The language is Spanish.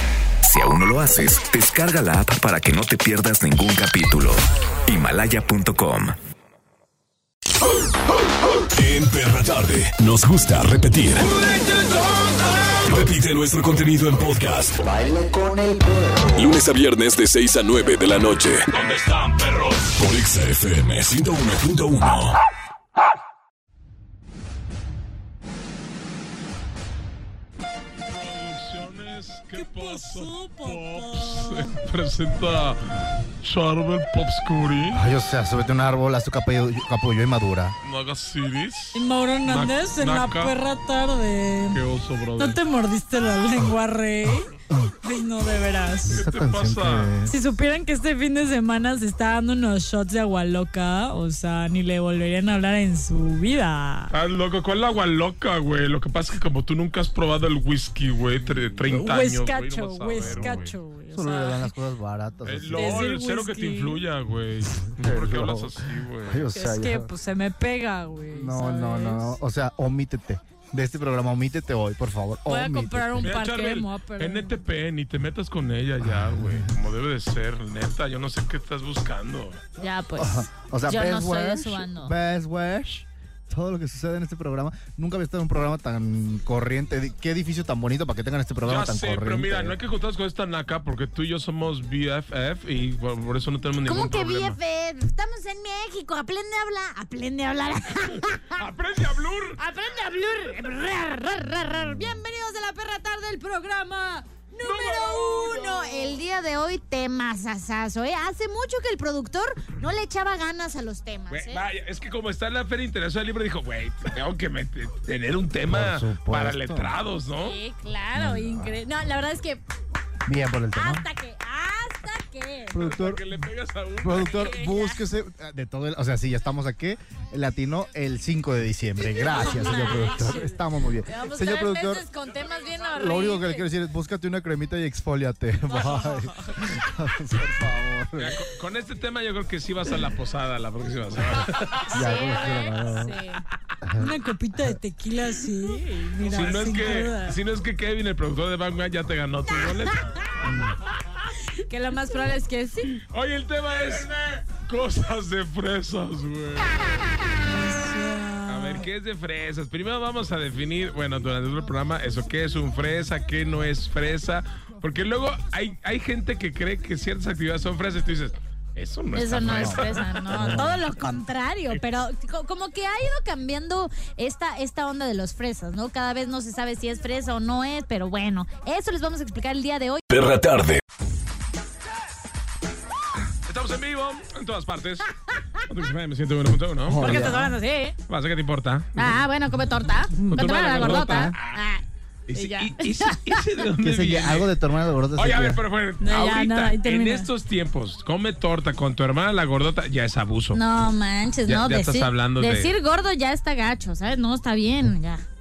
Si aún no lo haces, descarga la app para que no te pierdas ningún capítulo. Himalaya.com. En Perra Tarde nos gusta repetir. Repite nuestro contenido en podcast. Lunes a viernes de 6 a 9 de la noche. ¿Dónde están, perros? Por XFM 101.1. ¿Qué pasó, Pops? Presenta Charbel Popscuri. Ay, o sea, súbete a un árbol, haz tu capullo, capullo y madura. Nagasiris. Y Mauro Hernández en la naca. perra tarde. Qué oso, brother. ¿No te mordiste la lengua, rey? Ay, no, de veras. Esa te canción pasa? que- Si supieran que este fin de semana se está dando unos shots de agua loca, o sea, ni le volverían a hablar en su vida. Ah, loco, ¿cuál agua loca, güey? Lo que pasa es que como tú nunca has probado el whisky, güey, tre- 30 años. güey, no Huescacho, vas a ver, huescacho, güey. güey. O Solo le dan sea, las cosas baratas. Eh, así. LOL, el el cero que te whisky. influya, güey. No, ¿Por qué hablas así, Ay, güey? o sea, es ya- que pues se me pega, güey. No, no, no, no. ¿sabes? O sea, omítete. De este programa, omítete hoy, por favor. Voy a omítete. comprar un Mira, parque de Charbel, moa, pero. NTP, ni te metas con ella ya, güey. Como debe de ser, neta. Yo no sé qué estás buscando. Ya, pues. O sea, Yo best no soy de wish, su bando. Best wish. Todo lo que sucede en este programa. Nunca había estado en un programa tan corriente. Di- Qué edificio tan bonito para que tengan este programa Ya tan sé, corriente. ¿eh? pero mira, no hay que contar con esta naca porque tú y yo somos BFF y por, por eso no tenemos ningún ¿Cómo que Este, problema. BFF? Estamos en México. Aprende a hablar. Aprende a hablar. ¡Aprende a blur! Aprende a hablar. Bienvenidos a la perra tarde del programa. Número uno. El día de hoy, temas asazo, ¿eh? Hace mucho que el productor no le echaba ganas a los temas, Güey, ¿eh? vaya, es que como está en la Feria Internacional del Libro, dijo, güey, tengo que met- tener un tema Por supuesto. para letrados, ¿no? Sí, claro, increíble. No, la verdad es que Bien por el tema. hasta que, hasta que. Productor, Que le pegas a uno. productor, búsquese ah, de todo el, o sea, sí, ya estamos aquí, latino el 5 de diciembre. Gracias, señor productor. Estamos muy bien. Llevamos Señor tres productor, meses con temas bien lo único que le horribles. quiero decir es búscate una cremita y exfoliate. Bye. Por favor. Mira, con, con este tema yo creo que sí vas a la posada la próxima semana. Ya, Sí, como quiera, güey, no. sí. Una copita de tequila así. Mira, si, no es sin que, duda. si no es que Kevin, el productor de Batman, ya te ganó tu boleto. Que lo más probable es que sí. Oye, el tema es cosas de fresas, güey. A ver, ¿qué es de fresas? Primero vamos a definir, bueno, durante todo el programa, eso, qué es un fresa, qué no es fresa. Porque luego hay, hay gente que cree que ciertas actividades son fresas y tú dices, eso no es Eso tan no es fresa. fresa, no. Todo lo contrario, pero co- como que ha ido cambiando esta, esta onda de los fresas, ¿no? Cada vez no se sabe si es fresa o no es, pero bueno, eso les vamos a explicar el día de hoy. Perra Tarde. Estamos en vivo en todas partes. Me siento 1.1. ¿Por qué estás hablando así? eh? Pasa que te importa. Ah, bueno, come torta. Come torta torta de la gordota. gordota. Ah, Ese- ya. y- ese- ese de dónde ¿Qué se viene? lle- Algo de tu hermana de gordo. Oye, a ver, pero bueno, No, ya, ahorita, no, ahí en termina. estos tiempos, come torta con tu hermana la gordota, ya es abuso. No manches, Ya- no. ya estás decir, hablando de- decir gordo ya está gacho, ¿sabes? No, está bien, ya.